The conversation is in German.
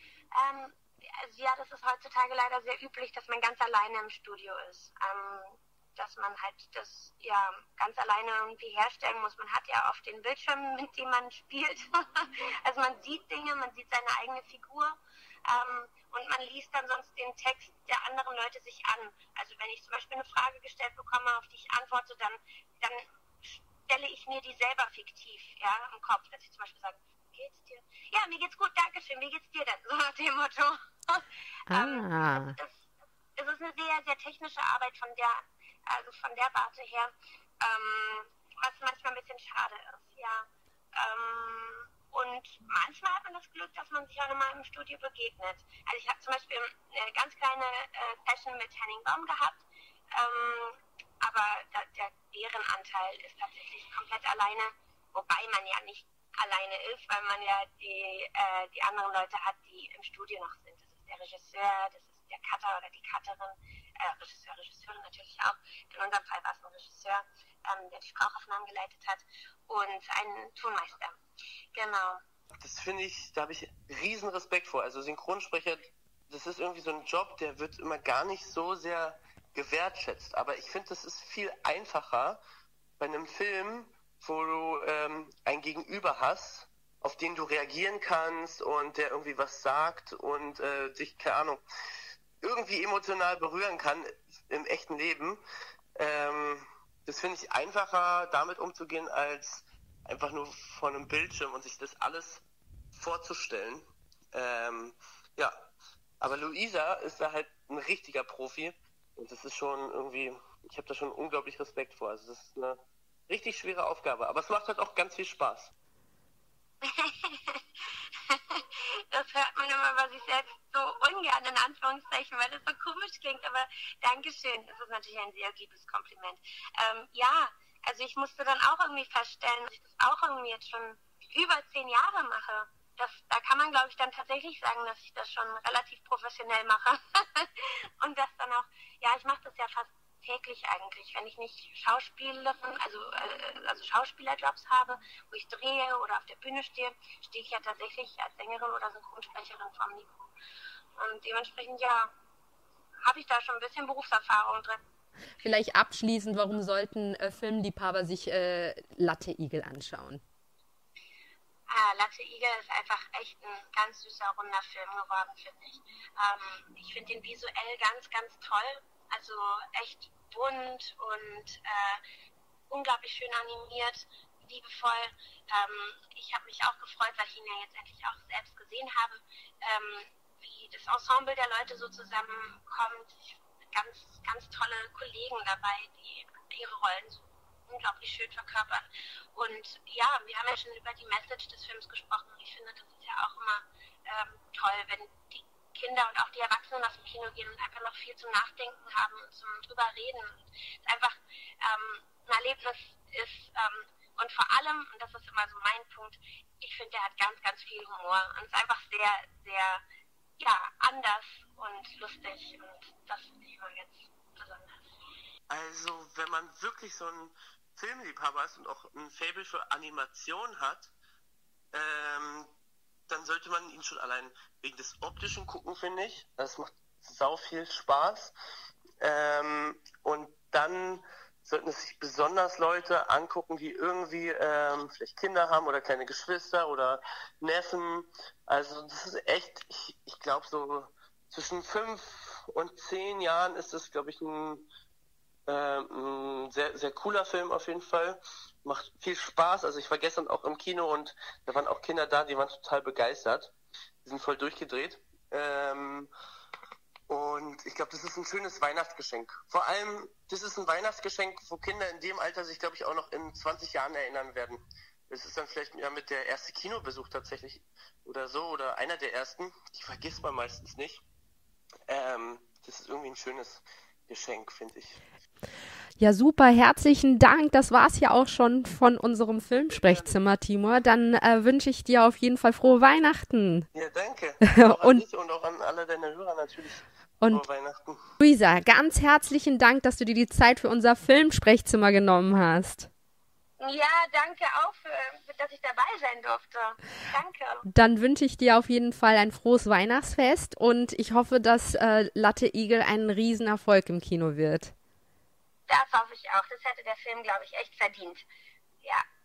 Ähm, ja, das ist heutzutage leider sehr üblich, dass man ganz alleine im Studio ist. Ähm, dass man halt das ja ganz alleine irgendwie herstellen muss. Man hat ja oft den Bildschirm, mit dem man spielt. also man sieht Dinge, man sieht seine eigene Figur ähm, und man liest dann sonst den Text der anderen Leute sich an. Also wenn ich zum Beispiel eine Frage gestellt bekomme, auf die ich antworte, dann, dann stelle ich mir die selber fiktiv ja, im Kopf, dass ich zum Beispiel sage, wie geht's dir? Ja, mir geht's gut, danke schön, wie geht's dir denn? So nach dem Motto. ähm, ah. das, das, es ist eine sehr, sehr technische Arbeit, von der also von der Warte her, ähm, was manchmal ein bisschen schade ist, ja. Ähm, und manchmal hat man das Glück, dass man sich auch nochmal im Studio begegnet. Also ich habe zum Beispiel eine ganz kleine äh, Session mit Henning Baum gehabt, ähm, aber da, der Bärenanteil ist tatsächlich komplett alleine, wobei man ja nicht alleine ist, weil man ja die, äh, die anderen Leute hat, die im Studio noch sind. Das ist der Regisseur, das ist der Cutter oder die Cutterin, äh, Regisseur, Regisseurin natürlich auch. In unserem Fall war es ein Regisseur, ähm, der die Sprachaufnahmen geleitet hat und ein Tonmeister. Genau. Das finde ich, da habe ich riesen Respekt vor. Also Synchronsprecher, das ist irgendwie so ein Job, der wird immer gar nicht so sehr gewertschätzt. Aber ich finde, das ist viel einfacher bei einem Film, wo du ähm, ein Gegenüber hast auf den du reagieren kannst und der irgendwie was sagt und äh, dich, keine Ahnung, irgendwie emotional berühren kann im echten Leben. Ähm, das finde ich einfacher, damit umzugehen, als einfach nur vor einem Bildschirm und sich das alles vorzustellen. Ähm, ja, aber Luisa ist da halt ein richtiger Profi und das ist schon irgendwie, ich habe da schon unglaublich Respekt vor. Also das ist eine richtig schwere Aufgabe, aber es macht halt auch ganz viel Spaß. Das hört man immer bei sich selbst so ungern in Anführungszeichen, weil das so komisch klingt, aber Dankeschön, das ist natürlich ein sehr liebes Kompliment. Ähm, ja, also ich musste dann auch irgendwie feststellen, dass ich das auch irgendwie jetzt schon über zehn Jahre mache. Das, da kann man, glaube ich, dann tatsächlich sagen, dass ich das schon relativ professionell mache. und das dann auch, ja, ich mache das ja fast täglich eigentlich, wenn ich nicht Schauspielerin, also, äh, also Schauspielerjobs habe, wo ich drehe oder auf der Bühne stehe, stehe ich ja tatsächlich als Sängerin oder Synchronsprecherin vom Mikro. Und dementsprechend, ja, habe ich da schon ein bisschen Berufserfahrung drin. Vielleicht abschließend, warum sollten äh, Filmliebhaber sich äh, Latte Igel anschauen? Ah, Latte Igel ist einfach echt ein ganz süßer, runder Film geworden, finde ich. Ähm, ich finde den visuell ganz, ganz toll. Also echt bunt und äh, unglaublich schön animiert, liebevoll. Ähm, ich habe mich auch gefreut, weil ich ihn ja jetzt endlich auch selbst gesehen habe, ähm, wie das Ensemble der Leute so zusammenkommt. Ganz, ganz tolle Kollegen dabei, die ihre Rollen so unglaublich schön verkörpern. Und ja, wir haben ja schon über die Message des Films gesprochen. Ich finde, das ist ja auch immer ähm, toll, wenn die Kinder und auch die Erwachsenen aus dem Kino gehen und einfach noch viel zum Nachdenken haben und zum drüber reden. Es einfach ähm, ein Erlebnis ist ähm, und vor allem, und das ist immer so mein Punkt, ich finde, der hat ganz, ganz viel Humor und ist einfach sehr, sehr, ja, anders und lustig und das finde ich immer jetzt besonders. Also, wenn man wirklich so ein Filmliebhaber ist und auch ein Fable für Animation hat, ähm, dann sollte man ihn schon allein wegen des optischen gucken, finde ich. Das macht sau viel Spaß. Ähm, und dann sollten es sich besonders Leute angucken, die irgendwie ähm, vielleicht Kinder haben oder kleine Geschwister oder Neffen. Also das ist echt, ich, ich glaube so zwischen fünf und zehn Jahren ist es, glaube ich, ein, äh, ein sehr, sehr cooler Film auf jeden Fall macht viel Spaß. Also ich war gestern auch im Kino und da waren auch Kinder da, die waren total begeistert. Die sind voll durchgedreht. Ähm, und ich glaube, das ist ein schönes Weihnachtsgeschenk. Vor allem, das ist ein Weihnachtsgeschenk, wo Kinder in dem Alter sich, glaube ich, auch noch in 20 Jahren erinnern werden. Das ist dann vielleicht ja mit der erste Kinobesuch tatsächlich oder so oder einer der ersten. Die vergisst man meistens nicht. Ähm, das ist irgendwie ein schönes Geschenk, finde ich. Ja, super, herzlichen Dank. Das war's ja auch schon von unserem Filmsprechzimmer, Timur. Dann äh, wünsche ich dir auf jeden Fall frohe Weihnachten. Ja, danke. Auch und, und auch an alle deine Hörer natürlich. Und Luisa, ganz herzlichen Dank, dass du dir die Zeit für unser Filmsprechzimmer genommen hast. Ja, danke auch, für, dass ich dabei sein durfte. Danke. Dann wünsche ich dir auf jeden Fall ein frohes Weihnachtsfest und ich hoffe, dass äh, Latte Igel ein Riesenerfolg im Kino wird. Das hoffe ich auch. Das hätte der Film, glaube ich, echt verdient. Ja.